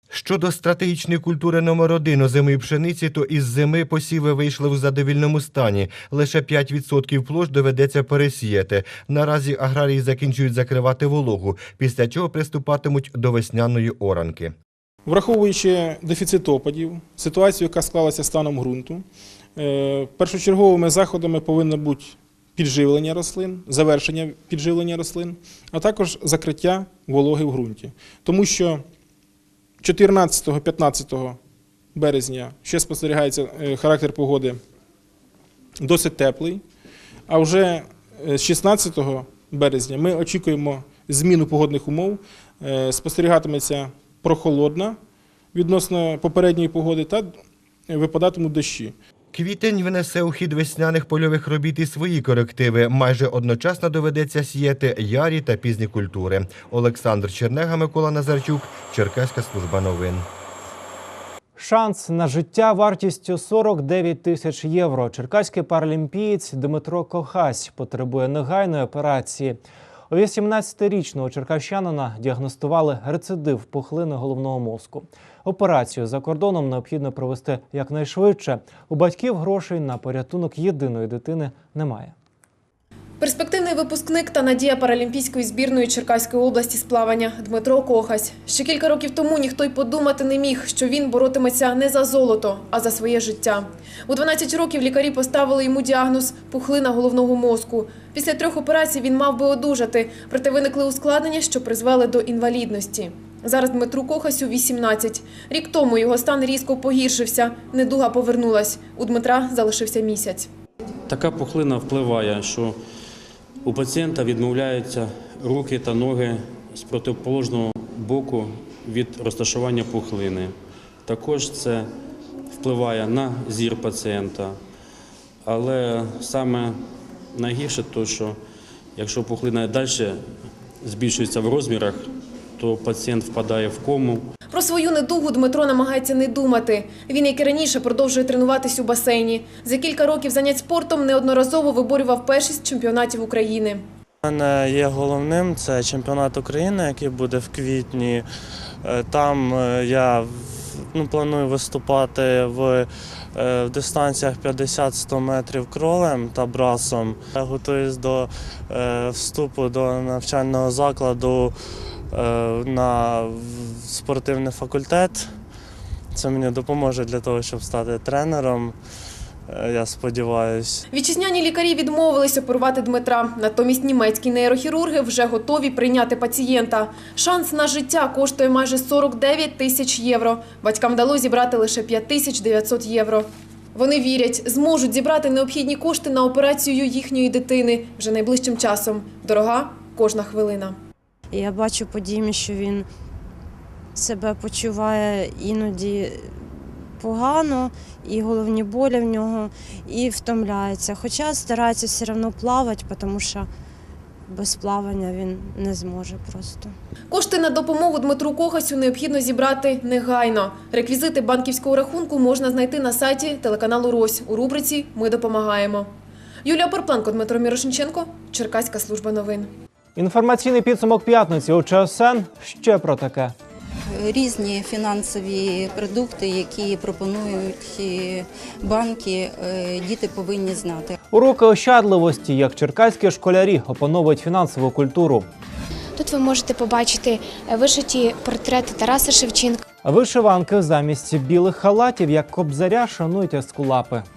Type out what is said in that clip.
Щодо стратегічної культури номер один озимої пшениці, то із зими посіви вийшли в задовільному стані. Лише 5% площ доведеться пересіяти. Наразі аграрії закінчують закривати вологу, після чого приступатимуть до весняної оранки. Враховуючи дефіцит опадів, ситуацію, яка склалася станом ґрунту, е, першочерговими заходами повинно бути підживлення рослин, завершення підживлення рослин, а також закриття вологи в ґрунті. Тому що 14-15 березня ще спостерігається е, характер погоди досить теплий, а вже е, з 16 березня ми очікуємо зміну погодних умов, Е, спостерігатиметься прохолодна відносно попередньої погоди та випадатимуть дощі. Квітень внесе у хід весняних польових робіт і свої корективи. Майже одночасно доведеться сіяти ярі та пізні культури. Олександр Чернега, Микола Назарчук, Черкаська служба новин. Шанс на життя вартістю 49 тисяч євро. Черкаський паралімпієць Дмитро Кохась потребує негайної операції. У 18-річного черкащанина діагностували рецидив пухлини головного мозку. Операцію за кордоном необхідно провести якнайшвидше. У батьків грошей на порятунок єдиної дитини немає. Перспективний випускник та надія паралімпійської збірної Черкаської області з плавання Дмитро Кохась. Ще кілька років тому ніхто й подумати не міг, що він боротиметься не за золото, а за своє життя. У 12 років лікарі поставили йому діагноз пухлина головного мозку. Після трьох операцій він мав би одужати, проте виникли ускладнення, що призвели до інвалідності. Зараз Дмитру Кохасю 18. Рік тому його стан різко погіршився. Недуга повернулась. У Дмитра залишився місяць. Така пухлина впливає, що у пацієнта відмовляються руки та ноги з протиположного боку від розташування пухлини. Також це впливає на зір пацієнта. Але саме найгірше, то, що якщо пухлина далі збільшується в розмірах, то пацієнт впадає в кому. Про свою недугу Дмитро намагається не думати. Він, як і раніше, продовжує тренуватись у басейні. За кілька років занять спортом неодноразово виборював першість чемпіонатів України. У мене є головним це чемпіонат України, який буде в квітні. Е, Там е, я ну, планую виступати в, е, в дистанціях 50-100 метрів кролем та брасом. Я готуюсь до вступу до навчального закладу на спортивний факультет. Це мені допоможе для того, щоб стати тренером. е, Я сподіваюся. Вітчизняні лікарі відмовились оперувати Дмитра. Натомість німецькі нейрохірурги вже готові прийняти пацієнта. Шанс на життя коштує майже 49 тисяч євро. Батькам вдалося зібрати лише 5 тисяч 900 євро. Вони вірять, зможуть зібрати необхідні кошти на операцію їхньої дитини вже найближчим часом. Дорога кожна хвилина. Я бачу по Дімі, що він себе почуває іноді погано, і головні болі в нього, і втомляється. Хоча старається все одно плавати, тому що без плавання він не зможе просто. Кошти на допомогу Дмитру Кохасю необхідно зібрати негайно. Реквізити банківського рахунку можна знайти на сайті телеканалу Рось у рубриці Ми допомагаємо. Юлія Порпленко, Дмитро Мірошниченко, Черкаська служба новин. Інформаційний підсумок п'ятниці у ЧСН ще про таке. різні фінансові продукти, які пропонують е, банки, е, діти повинні знати. Уроки ощадливості, як черкаські школярі опановують фінансову культуру. Тут ви можете побачити е, вишиті портрети Тараса Шевченка. Вишиванки замість білих халатів, як кобзаря, шанують ескулапи.